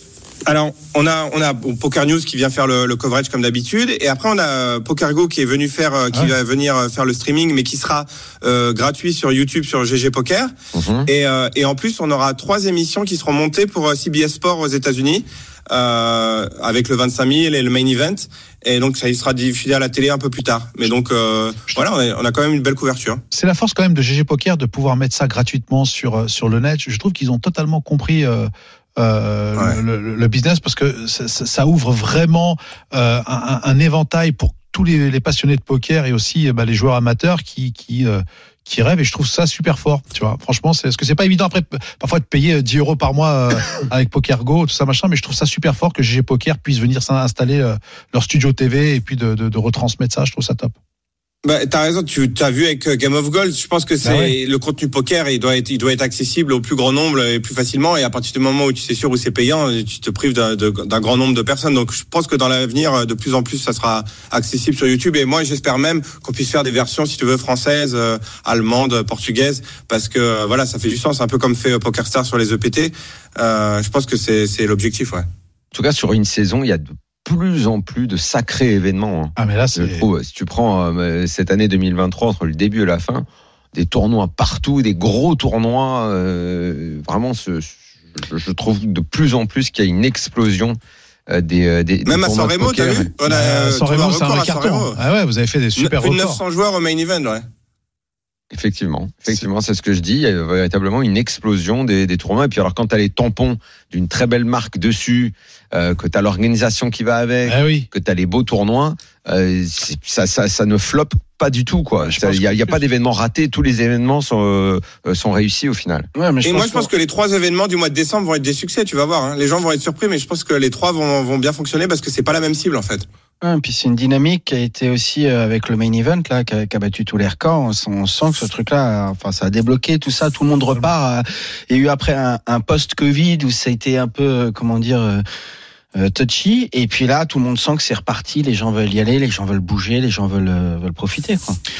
Alors, on a, on a bon, Poker News qui vient faire le, le coverage comme d'habitude, et après on a euh, PokerGo qui est venu faire, euh, qui Ah. va venir euh, faire le streaming, mais qui sera euh, gratuit sur YouTube sur GG Poker. Mhm. Et, euh, et en plus, on aura trois émissions qui seront montées pour euh, CBS Sport aux États-Unis. euh, avec le 25 000 et le main event et donc ça il sera diffusé à la télé un peu plus tard mais donc euh, voilà on a, on a quand même une belle couverture C'est la force quand même de GG Poker de pouvoir mettre ça gratuitement sur euh, sur le net. Je trouve qu'ils ont totalement compris. euh, euh, Ouais. le, le- le business parce que ça, ça- ça ouvre vraiment euh, un, un- un éventail pour tous les, les passionnés de poker et aussi euh, bah, les joueurs amateurs qui qui euh, qui rêvent et je trouve ça super fort tu vois franchement c'est parce que c'est pas évident après p- parfois de payer euh, 10 euros par mois euh, avec PokerGo tout ça machin mais je trouve ça super fort que GG Poker puisse venir s'installer euh, leur studio TV et puis de, de, de retransmettre ça je trouve ça top Bah, t'as raison, tu t'as vu avec euh, Game of Gold, je pense que c'est Bah ouais. le contenu poker, il doit être il doit être accessible au plus grand nombre et plus facilement et à partir du moment où tu sais sûr où c'est payant, euh, tu te prives d'un de- d'un grand nombre de personnes. Donc je pense que dans l'avenir euh, de plus en plus ça sera accessible sur YouTube et moi j'espère même qu'on puisse faire des versions si tu veux françaises, euh, allemandes, portugaises parce que euh, voilà, ça fait du sens un peu comme fait euh, PokerStar sur les EPT. Euh, je pense que c'est c'est l'objectif, ouais. En tout cas, sur une saison, il y a de plus en plus de sacrés événements. hein. Ah, mais là, Je c'est. trouve, si tu prends euh, cette année 2023 entre le début et la fin, des tournois partout, des gros tournois, euh, vraiment, ce- je, je trouve de plus en plus qu'il y a une explosion euh, des, euh, des, des Même à tournois San de Remo, t'as poker. vu On a Euh, euh, San trouvé Remo, c'est record un à San Remo. carton. Ah ouais, vous avez fait des super Plus de records. 900 joueurs au main event, ouais. Effectivement, effectivement, c'est ce que je dis. Il y a véritablement une explosion des, des tournois. Et puis alors, quand t'as les tampons d'une très belle marque dessus, euh, que t'as l'organisation qui va avec, Ah oui. que t'as les beaux tournois, euh, c'est- ça, ça, ça ne floppe pas du tout quoi. Ça- pense Il n'y a, il y a pas d'événement raté. Tous les événements sont euh, euh, sont réussis au final. Ouais, mais Et moi, je pense que les trois événements du mois de décembre vont être des succès, tu vas voir. hein. Les gens vont être surpris, mais je pense que les trois vont, vont bien fonctionner parce que c'est pas la même cible, en fait. Ouais, et puis c'est une dynamique qui a été aussi euh, avec le main event là, qui a, qui a battu tous les records. On, s- on sent que ce truc-là, euh, enfin, ça a débloqué tout ça. Tout le monde repart. euh, Il y a eu après un, un post-Covid où ça a été un peu, euh, comment dire. euh, euh, touchy et puis là tout le monde sent que c'est reparti les gens veulent y aller les gens veulent bouger les gens veulent euh, veulent profiter quoi.